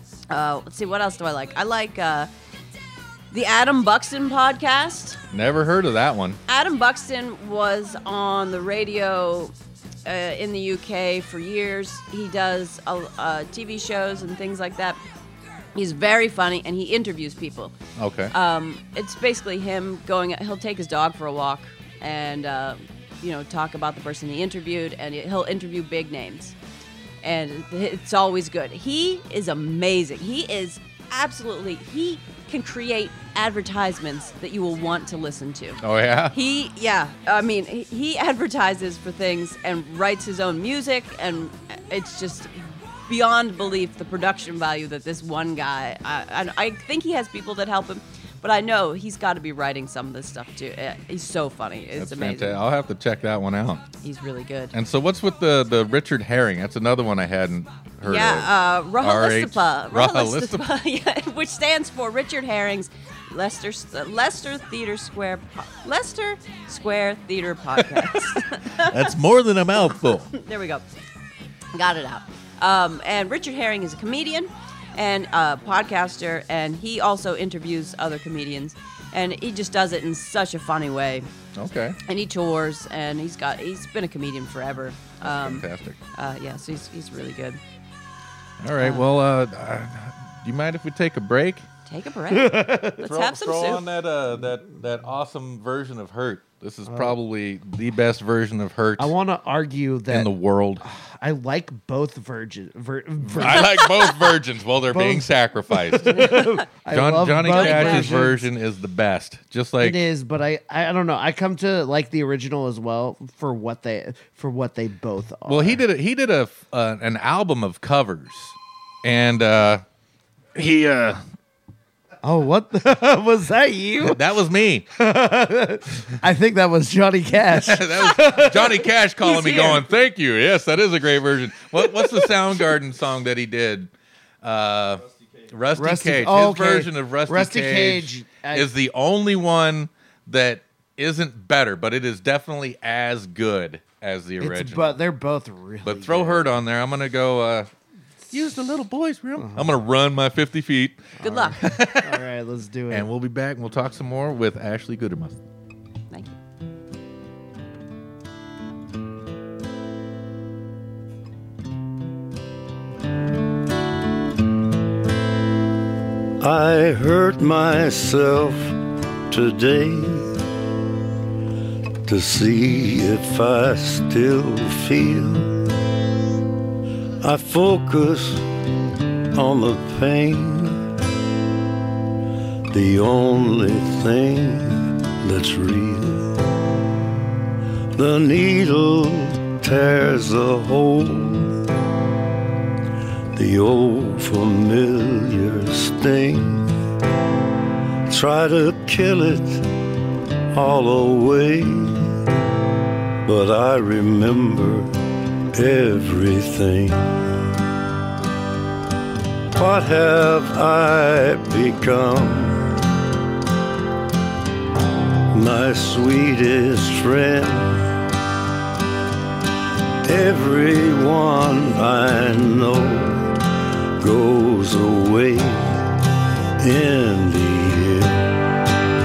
Uh, let's see what else do I like. I like uh, the Adam Buxton podcast. Never heard of that one. Adam Buxton was on the radio uh, in the UK for years. He does uh, uh, TV shows and things like that. He's very funny and he interviews people. Okay. Um, it's basically him going, he'll take his dog for a walk and, uh, you know, talk about the person he interviewed and he'll interview big names. And it's always good. He is amazing. He is absolutely, he can create advertisements that you will want to listen to. Oh yeah. He, yeah, I mean, he- he advertises for things and writes his own music, and it's just beyond belief the production value that this one guy. I, and I think he has people that help him, but I know he's got to be writing some of this stuff too. Eh, He's so funny. It's That's amazing. fantastic. I'll have to check that one out. He's really good. And so what's with the the Richard Herring? That's another one I hadn't heard yeah, uh, of. Rahalistipa. RH Rahalistipa, yeah, which stands for Richard Herring's Leicester Leicester Theater Square po- Leicester Square Theater Podcast. That's more than a mouthful. There we go. Got it out. Um, and Richard Herring is a comedian and a podcaster, and he also interviews other comedians. And he just does it in such a funny way. okay. And he tours, and he's got he's been a comedian forever. Um, Fantastic. uh, yeah, so he's, he's really good. All right. well, uh, uh, do you mind if we take a break? Take a break. Let's have some throw on soup. that uh, that that awesome version of Hurt. This is probably the best version of Hurt I want to argue in that the world. I like both virgin. Vir, vir, I like both virgins while they're being Both. sacrificed. I John- love Johnny both Cash's versions. version is the best. Just like It is, but I, I I don't know. I come to like the original as well for what they for what they both are. Well, he did a, he did a f- uh, an album of covers, and uh, he uh, Oh, what the, was that? You? that was me. I think that was Johnny Cash. that was Johnny Cash calling He's me, here. going, "Thank you. Yes, that is a great version." What, what's the Soundgarden song that he did? Uh, Rusty, Rusty- Cage. oh, His okay. version of Rusty, Rusty Cage, Cage, I- is the only one that isn't better, but it is definitely as good as the original. It's, but they're both really. But throw good. hurt on there. I'm gonna go. Uh, Use the little boy's room. I'm gonna run my 50 feet, Good luck. All right, let's do it. and we'll be back and we'll talk some more with Ashley Goodermuth. Thank you. I hurt myself today to see if I still feel. I focus on the pain, the only thing that's real. The needle tears a hole the old familiar sting. Try to kill it all away, but I remember everything. What have I become? My sweetest friend. Everyone I know goes away in the end.